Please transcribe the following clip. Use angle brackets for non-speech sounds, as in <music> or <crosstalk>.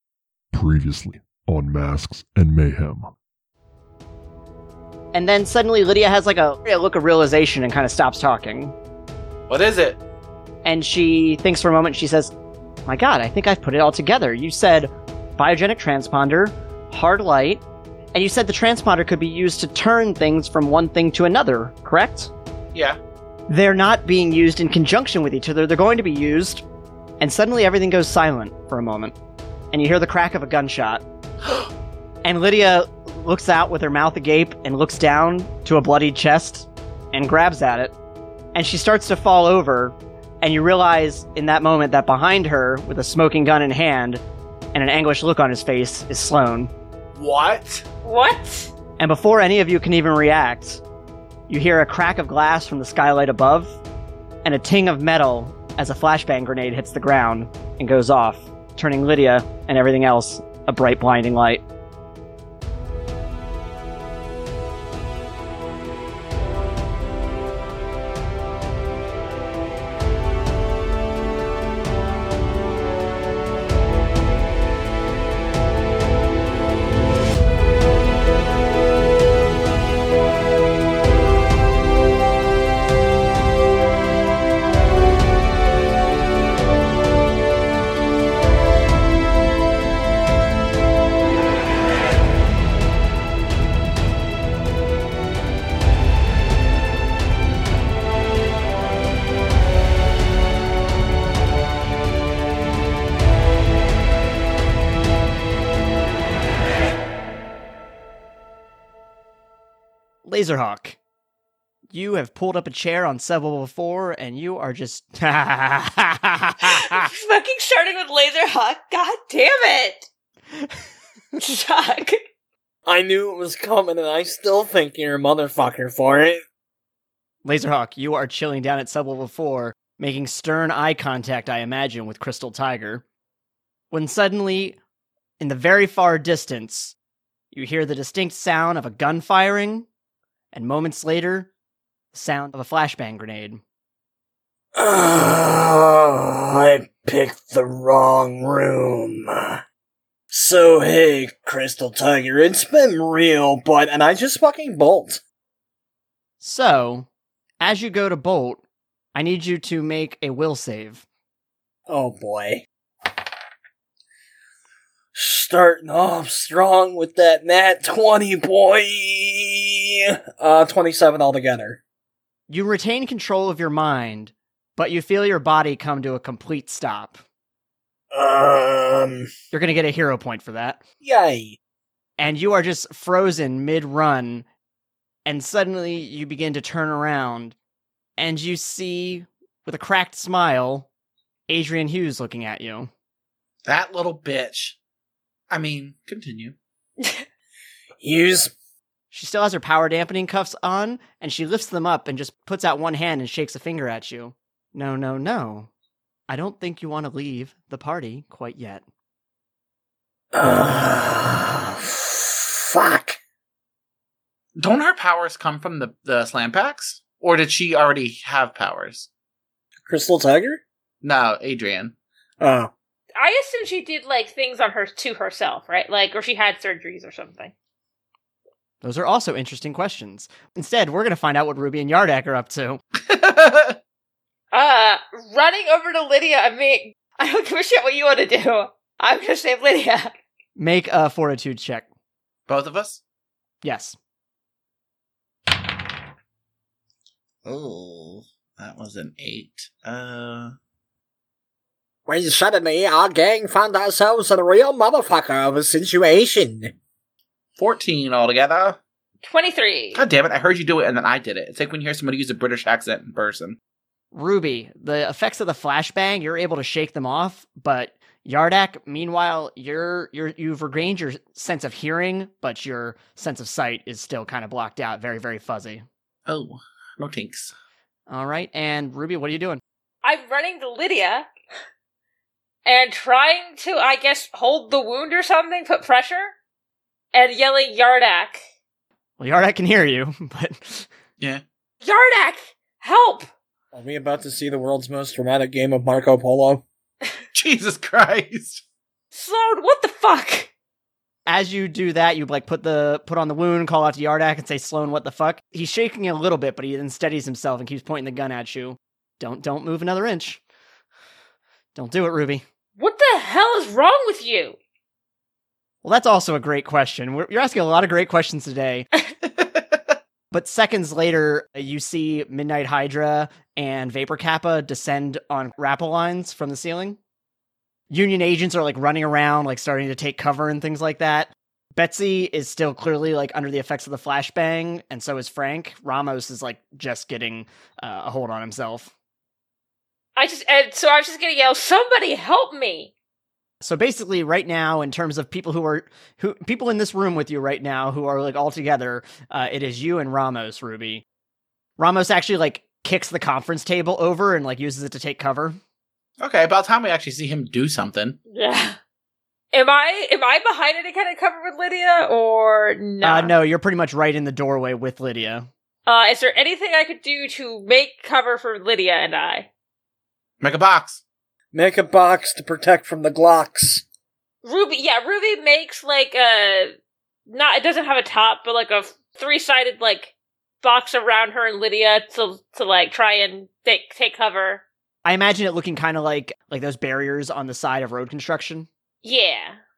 Previously on Masks and Mayhem. And then suddenly Lydia has like a, a look of realization and kind of stops talking. What is it? And she thinks for a moment, she says, My god, I think I've put it all together. You said biogenic transponder, hard light, and you said the transponder could be used to turn things from one thing to another, correct? Yeah. They're not being used in conjunction with each other, they're going to be used. And suddenly everything goes silent for a moment. And you hear the crack of a gunshot. <gasps> and Lydia looks out with her mouth agape and looks down to a bloodied chest and grabs at it. And she starts to fall over. And you realize in that moment that behind her, with a smoking gun in hand and an anguished look on his face, is Sloane. What? What? And before any of you can even react, you hear a crack of glass from the skylight above and a ting of metal as a flashbang grenade hits the ground and goes off, turning Lydia and everything else a bright, blinding light. Laserhawk, you have pulled up a chair on Seville before, and you are just. <laughs> Chuck. Fucking starting with Laserhawk. God damn <laughs> it. Chuck. I knew it was coming, and I still think you're a motherfucker for it. Laserhawk, you are chilling down at sub-level 4, making stern eye contact, I imagine, with Crystal Tiger. When suddenly, in the very far distance, you hear the distinct sound of a gun firing, and moments later, the sound of a flashbang grenade. Ah, I picked the wrong room. So hey, Crystal Tiger, it's been real, but and I just fucking bolt. So, as you go to bolt, I need you to make a will save. Oh boy. Starting off strong with that nat 20, boy! Uh, 27 altogether. You retain control of your mind, but you feel your body come to a complete stop. Um, You're going to get a hero point for that. yay. and you are just frozen mid run and suddenly you begin to turn around and you see with a cracked smile Adrian Hughes looking at you. That little bitch. I mean, continue. Use She still has her power dampening cuffs on and she lifts them up and just puts out one hand and shakes a finger at you. No, no, no. I don't think you want to leave the party quite yet. Ah, <sighs> fuck. Don't her powers come from the, the slam packs? Or did she already have powers? Crystal Tiger? No, Adrian. <laughs> Oh. I assume she did like things on her to herself, right? Like, or she had surgeries or something. Those are also interesting questions. Instead, we're going to find out what Ruby and Yardak are up to. Uh, running over to Lydia. I mean, <laughs> I don't give a shit what you want to do. I'm gonna save Lydia. Make a fortitude check. Both of us? Yes. Oh, that was an eight. Uh, When suddenly our gang found ourselves in a real motherfucker of a situation. 14 altogether. 23. God damn it, I heard you do it and then I did it. It's like when you hear somebody use a British accent in person. Ruby, the effects of the flashbang, you're able to shake them off, but Yardak, meanwhile, you're you're you've regained your sense of hearing, but your sense of sight is still kind of blocked out, very very fuzzy. Oh, no tinks. All right, and Ruby, what are you doing? I'm running to Lydia and trying to, I guess, hold the wound or something, put pressure, and yelling Yardak. Well, Yardak can hear you, <laughs> but Yeah. <laughs> Yardak, help! Are we about to see the world's most dramatic game of Marco Polo? Jesus Christ. <laughs> Slode, what the fuck? As you do that, you like put the put on the wound, call out to Yardak, and say, "Sloan, what the fuck?" He's shaking a little bit, but he then steadies himself and keeps pointing the gun at you. Don't don't move another inch. Don't do it, Ruby. What the hell is wrong with you? Well, that's also a great question. We're, you're asking a lot of great questions today. but seconds later, you see Midnight Hydra and Vapor Kappa descend on grapple lines from the ceiling. Union agents are like running around, like starting to take cover and things like that. Betsy is still clearly like under the effects of the flashbang, and so is Frank. Ramos is like just getting uh, a hold on himself. I just and so I was just gonna yell, somebody help me. <sighs> So basically, right now, in terms of people who are who people in this room with you right now who are like all together, uh, it is you and Ramos, Ruby. Ramos actually like kicks the conference table over and like uses it to take cover. Okay, about time we actually see him do something. Yeah. Am I am I behind any kind of cover with Lydia or no? Uh, no, you're pretty much right in the doorway with Lydia. Uh, is there anything I could do to make cover for Lydia and I? Make a box. Make a box to protect from the Glocks. Ruby, yeah, Ruby makes like a not it doesn't have a top, but like a three sided like box around her and Lydia to to like try and take take cover. I imagine it looking kind of like like those barriers on the side of road construction. Yeah.